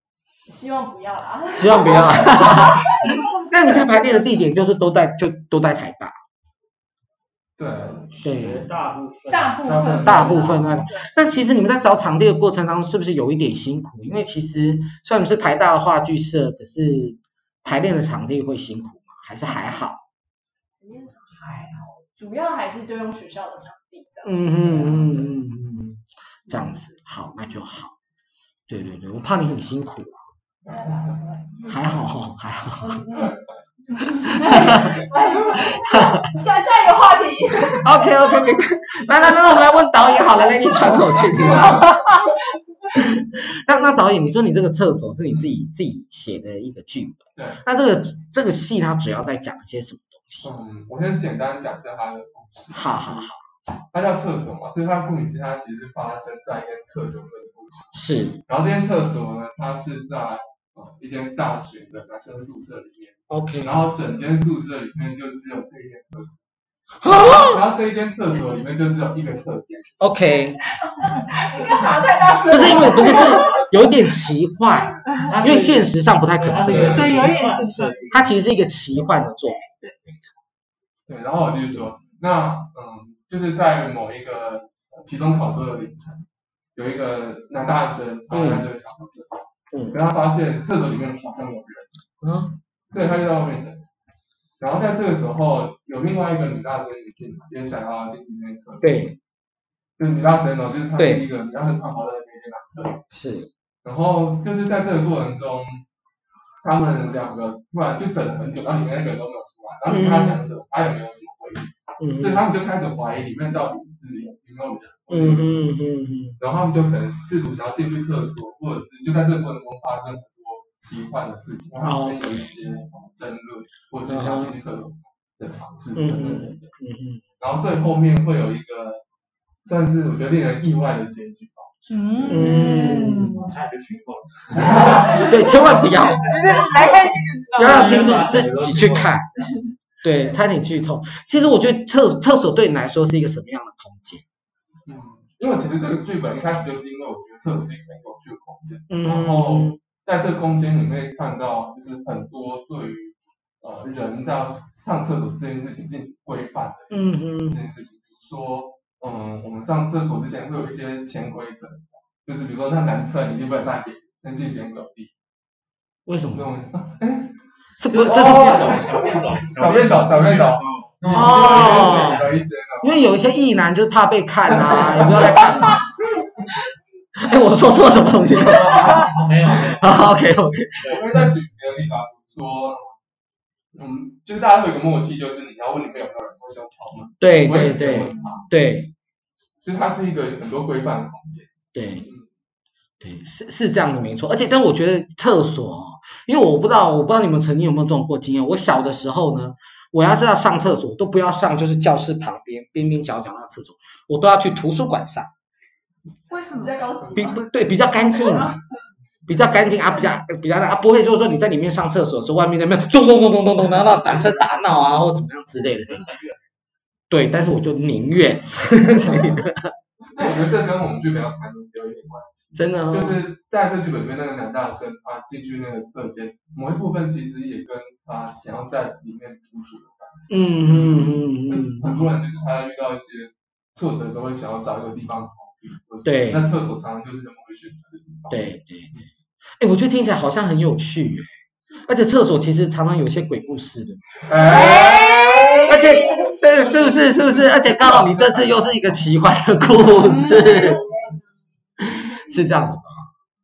希望不要啦。希望不要。那你们现在排练的地点就是都在就都在台大，对，对。大部分大部 分大部分啊，那其实你们在找场地的过程当中，是不是有一点辛苦？因为其实虽然你们是台大的话剧社，可是排练的场地会辛苦吗？还是还好？还好，主要还是就用学校的场地这样。嗯嗯嗯嗯嗯嗯，这样子好，那就好。对对对，我怕你很辛苦啊，对啦还好哈，还好。 对啦下下一个话题， OK OK，没关系。来来来，那我们来问导演好了，来你 喘口气，你喘口气。那那导演，你说你这个厕所是你自己自己写的一个剧本，对。那这个这个戏它主要在讲些什么东西？嗯，我先简单讲一下它的故事。好好好，它叫厕所嘛，所以它顾名思义，它其实发生在一间厕所的故事。是然后这间厕所呢，它是在呃一间大学的男生宿舍里面， OK。然后整间宿舍里面就只有这一间厕所。 啊然后这一间厕所里面就只有一个厕间， OK，干嘛太大声 不了？是因为不是这有一点奇 幻，因为现实上不太可能它。是一个对有一习点惯是它其实是一个奇幻的作品。对，然后我就说，那嗯，就是在某一个呃期中考周的凌晨，有一个男大生，他在这个小房厕所，嗯可他发现厕所里面好像有人，啊，嗯对，他就在外面等。然后在这个时候，有另外一个女大生也进来，也想要进去那个厕所，对，就是女大生哦，就是她对第一个女大生，她跑到那边去拿厕所，是然后就是在这个过程中，他们两个突然就等了很久，然后里面那个人都没有出来，然后你跟他讲什么，他也没有什么回应。嗯所以哼他们就开始怀疑里面到底是有有没有人，嗯哼嗯哼，然后他们就可能试图想要进去厕所，或者是就在这个过程中发生很多奇幻的事情，然后是有一些哦争论或者想去厕所的尝试等等等等。嗯哼，然后最后面会有一个算是我觉得令人意外的结局吧。嗯我差点就剧透了。对，千万不要， 来看这不个要知道让听众自己去看。对，差点剧透。其实我觉得厕厕所对你来说是一个什么样的空间？嗯，因为其实这个剧本一开始就是因为我觉得厕所是一个很有趣的空间，然后嗯，在这个空间里面看到就是很多对于呃人在上厕所这件事情进行规范的嗯哼这，件事情，比如说嗯我们上厕所之前会有一些潜规则，就是比如说那男生一定不能在别先进别人隔壁，为什 那么？种啊哎是不，这是不哦小便斗，小便斗小便斗哦有一间因为有一些异男就是怕被看啊，也不知道在干嘛。 哎，我说错什么东西了没 有没有， ？OK OK，我会再举别的例子啊，比如说，嗯，就是大家会有一个默契，就是你要问里面有没有人会想敲门，对我也对直接对问他，对所以它是一个很多规范的空间。嗯对对，是是这样的，没错。而且，但我觉得厕所哦，因为我不知道，我不知道你们曾经有没有这种过经验。我小的时候呢，我要是要上厕所，都不要上就是教室旁边边边角角那厕所，我都要去图书馆上。为什么比较高级比吗？不对比较干净，比较干净啊，比较比较那啊，不会就是说你在里面上厕所的时候，外面那边咚咚咚咚咚咚，然后那打声打闹啊，或怎么样之类的。对，但是我就宁愿那我觉得这跟我们剧本要谈的东西有一点关系，真的哦就是在这剧本里面那个男大生他进去那个侧间，某一部分其实也跟他想要在里面独处有关系。嗯嗯嗯嗯嗯，很多人就是他遇到一些挫折的时候，会想要找一个地方逃避。或者是对那厕所常常就是人们会选择的地方。对对对，哎，我觉得听起来好像很有趣耶，而且厕所其实常常有一些鬼故事的，哎，而且对，是不是是不是？而且刚好你这次又是一个奇幻的故事， 是这样子吗？